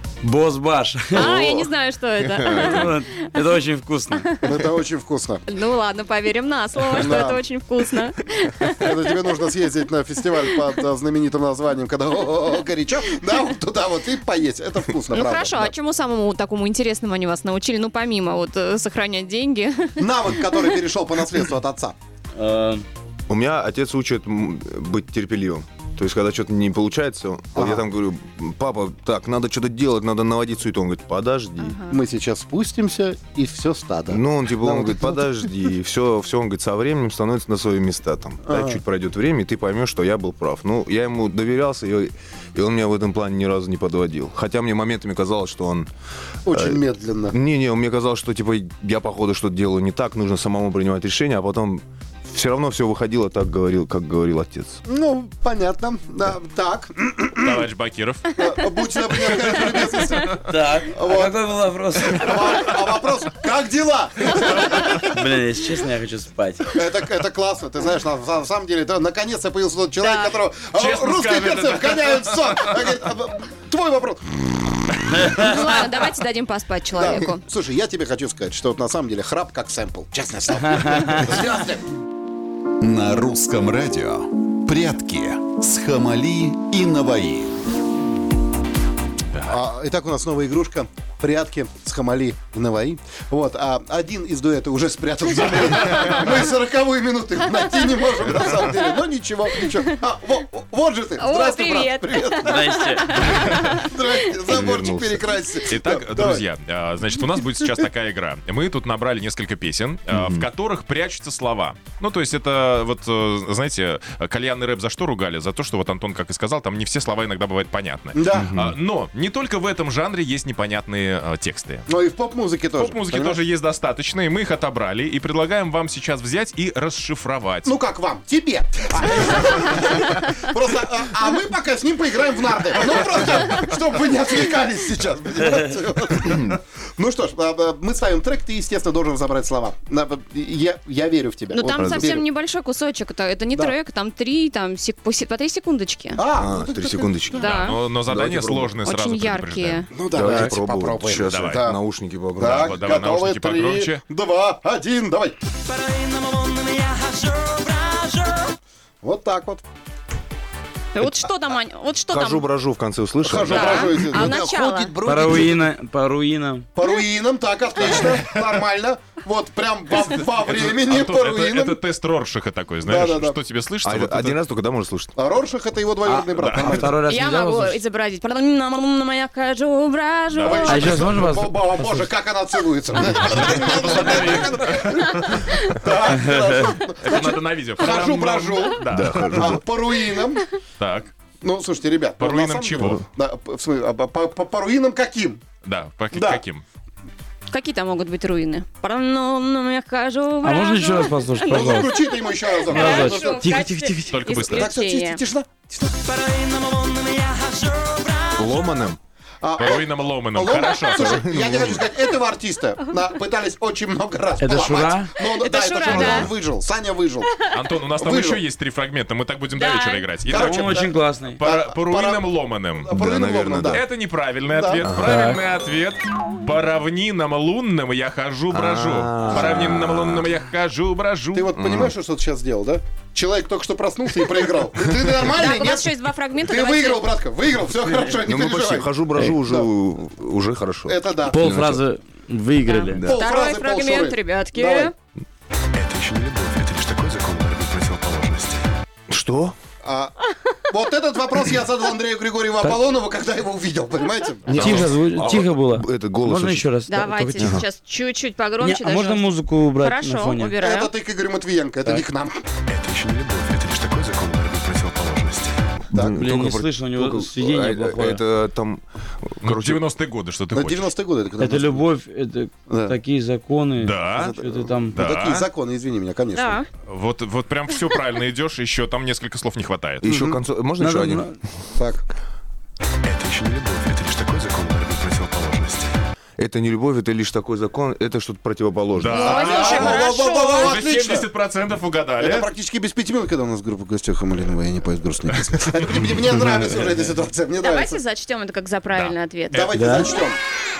Босс Баш. А, я не знаю, что это. Это очень вкусно. Это очень вкусно. Ну ладно, поверим на слово, что Да. это очень вкусно. Это тебе нужно съездить на фестиваль под а, знаменитым названием, когда «О-о-о, горячо, да, вот туда вот и поесть. Это вкусно, Ну правда. хорошо, а чему самому такому интересному они вас научили? Ну помимо вот э, сохранять деньги. Навык, который перешел по наследству от отца. Э, У меня отец учит м, быть терпеливым. То То есть, когда что-то не получается, вот я там говорю, папа, так, надо что-то делать, надо наводить суету. Он говорит, подожди. Мы сейчас спустимся, и все стадо. Ну, он типа, Да, он вот говорит, это вот. подожди, все, все, он говорит, со временем становится на свои места там. Да, чуть пройдет время, и ты поймешь, что я был прав. Ну, я ему доверялся, и, и он меня в этом плане ни разу не подводил. Хотя мне моментами казалось, что он... Очень э, медленно. Не-не, мне казалось, что типа я походу что-то делаю не так, нужно самому принимать решение, а потом все равно все выходило так, говорил, как говорил отец. Ну, понятно. Да, так. Товарищ Бакиров. Э, Будьте на приятной любезности. Так, а какой был вопрос? А во- а вопрос, как дела? Блин, если честно, я хочу спать. Это, это классно, ты знаешь, на, на самом деле, это наконец-то появился тот человек, которого а, Честно русские скажем, перцы это- вгоняют в сон. А, говорит, а, б- Твой вопрос. Ну ладно, давайте дадим поспать Да. человеку. Слушай, я тебе хочу сказать, что вот на самом деле храп как сэмпл, честное слово. Звезды. На русском радио. Прятки с Хамали и Наваи. А, Итак, у нас новая игрушка. Прятки с Хамали и Наваи. Вот, а один из дуэта уже спрятал за Мы сороковую минуту их найти не можем, на самом деле. Но ничего, ничего. А, во- во- вот же ты. О, Здрасте, привет. брат. Привет. Здрасте. Здрасте. Заборчик Вернулся. перекрасился. Итак, Да, давай. друзья, а, значит, у нас будет сейчас такая игра. Мы тут набрали несколько песен, а, в которых прячутся слова. Ну, то есть это вот, э, знаете, кальянный рэп за что ругали? За то, что вот Антон, как и сказал, там не все слова иногда бывают понятны. Да. А, Но не только в этом жанре есть непонятные а, тексты. Ну и в поп-музыке тоже. Поп-музыки понимаешь? тоже есть достаточно, и мы их отобрали, и предлагаем вам сейчас взять и расшифровать. Ну как вам? Тебе. Просто, а, а мы пока с ним поиграем в нарды. Ну просто, чтобы вы не отвлекались сейчас. понимаете? Ну что ж, а, а, мы ставим трек, ты, естественно, должен забрать слова. На- Я, я верю в тебя. Ну Вот там правда. совсем Верю. небольшой кусочек, это, это не Да. трек, там три, там сек- по, се- по три секундочки. А, А, три секундочки. Да. Но, но задания Давайте пробуем. сложные, сразу Очень предупреждаю. яркие. ну Давайте давайте пробуем. попробуем. Сейчас Давай. я наушники попробую. Так, Давай, готовы? наушники Три, погромче. два, один, давай. По районам Лондона я хожу, брожу. Вот так вот. Вот что там, Ань, вот что Хожу, там? брожу, в конце услышал. Хожу, Да. брожу, иди. Ну, А начало? ходит, бродит. По руинам, по руинам. По Ну, руинам, так, отлично, нормально. Вот прям во, во времени Антон, по А это, руинам. это тест Роршиха такой, знаешь, Да-да-да. что тебе слышится? А вот это- один раз только, да, можно слушать? А Роршах это его двоюродный брат. А второй раз Я нельзя могу услышать? изобразить. Потом на на меня хожу, брожу. Давай А сейчас можно вас? О, ба- о, боже, как она целуется. Так, хорошо. Это надо на видео. Хожу, брожу. Да. А, По руинам. Так, Ну, слушайте, ребят. По ну, на руинам самом чего? деле- Да, п- в смысле, а, по- По по руинам каким? да, по Да. каким? А Какие там могут быть руины? Парану на меня хожу, А брожу. можно еще раз послушать, Ну, пожалуйста? Включите ему еще раз. Хорошо, Ну, Тихо, как- тихо, тихо, тихо. Только быстро. Так, всё, ти- Исключение. тишина. По районам Лондона я хожу, брожу. Ломаным? А, По руинам ломаным. Ломаным? Хорошо. Слушай, я не хочу сказать, этого артиста на- пытались очень много раз Это поломать. Шура? Но он- да, это Шура, Шура, да. он выжил, Саня выжил. Антон, у нас там Выжил. еще есть три фрагмента, мы так будем до Да. вечера играть. Итак, Короче, Он очень классный. по, а, по руинам ломаным. По руинам наверное, Лобна, да. да. Это неправильный Да. ответ. Правильный ответ. По равнинам лунным я хожу, брожу. По равнинам лунным я хожу, брожу. А. Ты вот понимаешь, что ты сейчас сделал, да? Человек только что проснулся и проиграл. Ты Так, нормальный, у нас нет? еще есть два фрагмента. Ты давайте- выиграл, братка, выиграл, все хорошо, не Ну, мы почти. переживай. Хожу, брожу, уже, уже хорошо. Это да. Пол фразы выиграли. Пол Второй фразы, пол фрагмент, шуры. ребятки. Давай. Это еще не любовь, это лишь такой закон борьбы противоположности. Что? А, вот этот вопрос я задал Андрею Григорьеву Аполлонову, когда его увидел, понимаете? Тихо, зву- тихо было. Это голос Можно очень- еще раз? Да, Давайте только тихо. сейчас чуть-чуть Не, погромче. а даже можно раз. музыку убрать на Хорошо, фоне? убираем. Это ты к Игорю Матвиенко, это не к нам. Это еще не любовь, это лишь такой закон борьбы противоположности. Блин, не про- слышно, у него только- сведение а, э, плохое. Это там... Ну, 90-е годы, что ты На хочешь? 90-е годы. когда Это нас- любовь, это Да. такие законы. Да. Что ты там? Да. Такие законы, извини меня, конечно. Да. Вот, вот прям все правильно идешь, еще там несколько слов не хватает. Еще концо... Можно еще Надо- один? Так. Это еще не любовь, это лишь такой закон борьбы противоположности. Это не любовь, это лишь такой закон, это что-то противоположное. Да. А, Во-во-во-во-во, Уже Отлично. 70% Это угадали. практически без пяти минут, когда у нас группа в гостях Хамалинова, я не поесть грустные песни. Это Мне мне нравится уже эта ситуация, мне Давайте нравится. зачтем это как за правильный Да. ответ. Давайте зачтем.